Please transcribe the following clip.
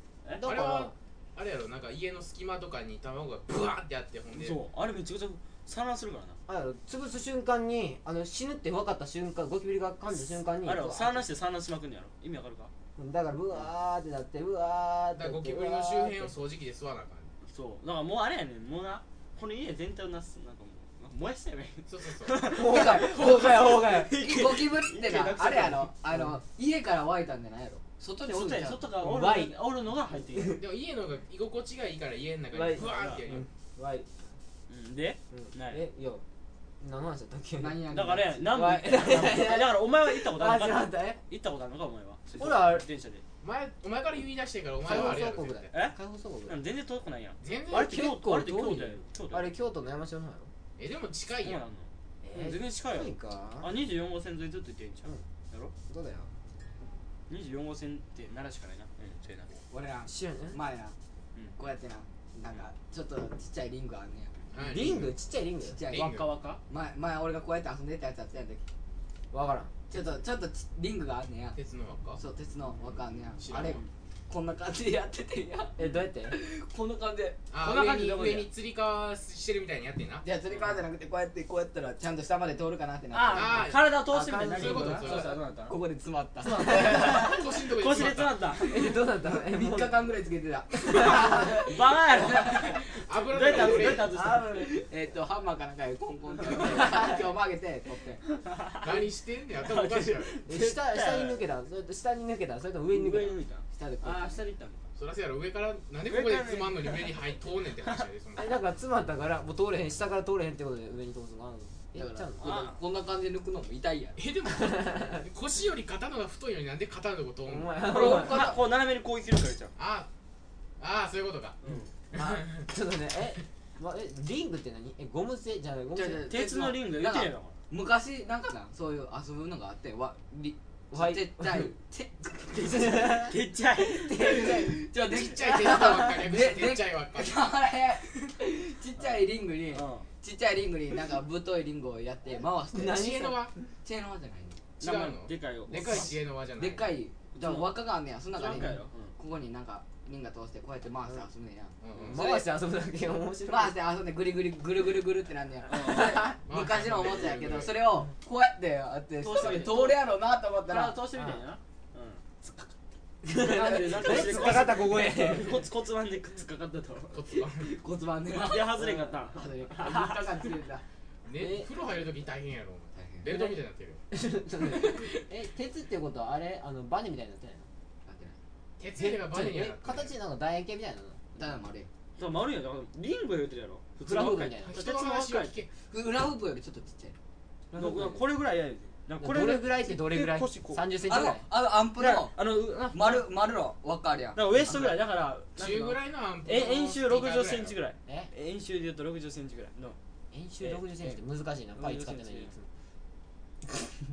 えだあかれはらあれやろなんか家の隙間とかに卵がブワーってあってほんでそうあれめちゃくちゃ散乱するからなあれやろ潰す瞬間にあの死ぬって分かった瞬間ゴキブリが噛んだ瞬間にあれはブワー散乱して散乱しまくんのやろ意味わかるかだからブワーってなってブワーってだからゴキブリの周辺を掃除機で吸わなあかんそうだからもうあれやねんもうなこの家全体をなすなんかもうなんか燃やしてやばいいそうそうそう崩壊崩壊崩壊 ゴキブリって一回ななくせあれやろあの家から湧いたんじゃないやろ外におった外んちにゃう外からおるワイおるのが入ってい るでも家の方が居心地がいいから家の中にブワーってやるよわい、うんでうん、ないえいや何の話だったっけ何やねんだからね南部行ったよだからお前は行ったことああるの違かったえ行ったことあるのかお前は俺は自転車で前前お前から言い出してからお前はあれやろ解放絶総国だ対よえ解放総国だなよん全然遠くないやん全然あれって京結都構あれって京都遠いやよん京都あやんれ京都の山城の方やろえでも近そういなやんんのえー全然近いやん近いかあ24号線沿いずっと行ってんじゃん、うんやろどうだよ24号線って奈良しかないなうんそうやな俺ら知らんえ前なこうやってななんかちょっとちっちゃいリングあんねはいリングちっちゃいリングやちっちゃいリング若々前前俺がこうやって遊んでたやつやってたんだわからんけどちょっとちょっとちリングがあんねや鉄の輪っかそう鉄のわかんね知やらあんれこんな感じでやっててんやえどうやってこんな感じでこあんな上感じにでどこに上に釣り革してるみたいにやってん なじゃあ釣り革じゃなくてこうやってこうやったらちゃんと下まで通るかなってなってあああー体を通してみたいなあそういうこと何そういうこそうとそうどうなったのここで詰まった腰のとこ腰で詰詰ままっ ったえどうだったのえ3日間ぐらいつけてたバカやろた油どうやったのんどうとこでやったんしたえっとハンマーかなんかでコンコンってやって今日曲げて取って何してんねん頭おかしいやろえ下下に抜けたそれと下に抜けたそれとも上に抜け上たに抜いた下でこうああ下に行ったのかそらせやろ上からなんでここでつまんのに上に入っとうねんって話やでそのあれなんか詰まったからもう通れへん下から通れへんってことで上に通すのあんのえだかちゃらうのこのこんな感じで抜くのも痛いやろえでも腰より肩のが太いのになんで肩のとこ通おんの前こおれ前をなこう斜めに攻撃するからじゃんあああそういうことかあちょっとねえ,、ま、えリングって何えゴム製じゃないゴム製じゃあじゃあ鉄のリング言ってんやろ昔なんかなそういう遊ぶのがあってわりちはいっちゃいちっ けっちゃいちゃいちっちゃい手下輪っか 略してでちっちゃい輪っかちっちゃいリングにうちっちゃいリングになんかぶといリングをやって回して何知恵の輪知恵の輪じゃないん違のうのでかいよでかい知恵の輪じゃないでっかいだから輪っかがあんねやそなの中んにかやろここになんかリング通してこうやって回して遊ぶねやうんうん回して遊ぶだけ面白い、回して遊んでぐりぐりぐるぐるぐるってなんねやうん昔のおもちゃやけどそれをこうやってやって通してみて通るやろうなと思った体らを通してみたいななんでなんで突っかかったここへうんコツコツなんでくっつかかったとこっちは骨盤でで外れんかったん3日間釣れたねえ風呂入るとき大変やろお前大 変ベルトみたいになってるよちょっとねえ鉄ってことはあれあのバネみたいになってないの鉄入れがバネにはなえってる形なんか楕円形みたいなのただ丸いそう丸いやんだからリング言ってるやろフラフープみたいな鉄人のの話若をい聞け裏フープよりちょっとちっちゃいこれぐらいやでなんかこれどれぐらいってでどれぐらい腰こう30センチあぐらのいあのアンプのあのうな丸丸の輪っかあるやんだからウエストぐらいだから中ぐらいのアンプえ円周60センチぐらいらいえ円周で言うと60センチぐらいの円周え60センチって難しいなえパイ使ってないやつ